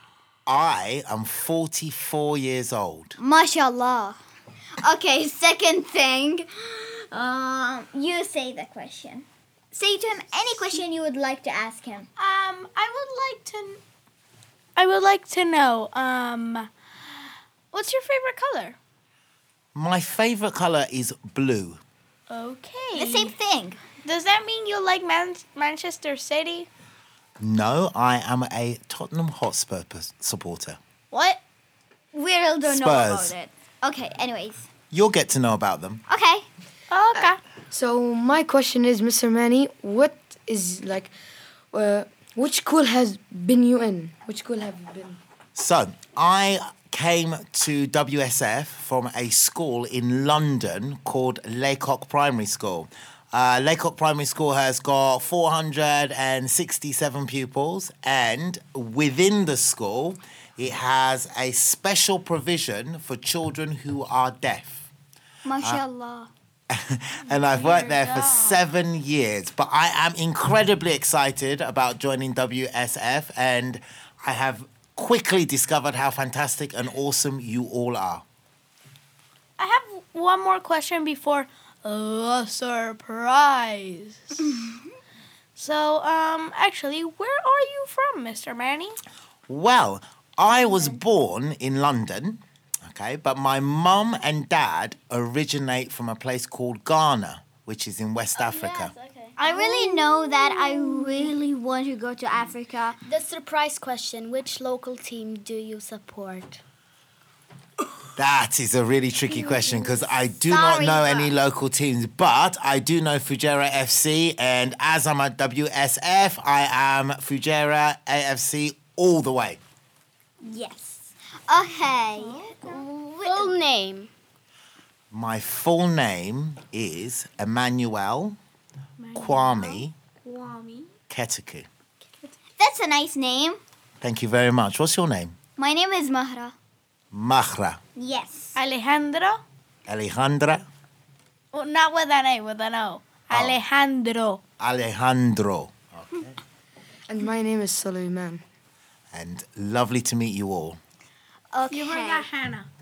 I am 44 years old. Mashallah. Okay, second thing. Um, you say the question. Say to him any question you would like to ask him. Um, I would like to. kn- I would like to know. Um, what's your favorite color? My favorite color is blue. Okay. The same thing. Does that mean you like Man- Manchester City? No, I am a Tottenham Hotspur p- supporter. What? We all don't know about Spurs. it. Okay, anyways. You'll get to know about them. Okay. Oh, okay. So my question is, Mr. Manny, what is like, uh, which school has been you in? Which school have you been? So I came to WSF from a school in London called Laycock Primary School. Uh, Laycock Primary School has got 467 pupils, and within the school, it has a special provision for children who are deaf. Mashallah. And I've worked there for seven years, but I am incredibly excited about joining WSF, and I have quickly discovered how fantastic and awesome you all are. I have one more question before the surprise. so, um, actually, where are you from, Mr. Manny? Well, I was born in London, okay, but my mum and dad originate from a place called Ghana, which is in West Africa. I really know that I really want to go to Africa. The surprise question Which local team do you support? That is a really tricky question because I do Sorry, not know but- any local teams, but I do know Fujera FC, and as I'm at WSF, I am Fujera AFC all the way. Yes. Okay. Full name. My full name is Emmanuel Kwame Keteku. That's a nice name. Thank you very much. What's your name? My name is Mahra. Mahra. Yes. Alejandro? Alejandra. Well, not with an A, with an O. Alejandro. Alejandro. And my name is Suleiman. And lovely to meet you all. Okay. Hannah.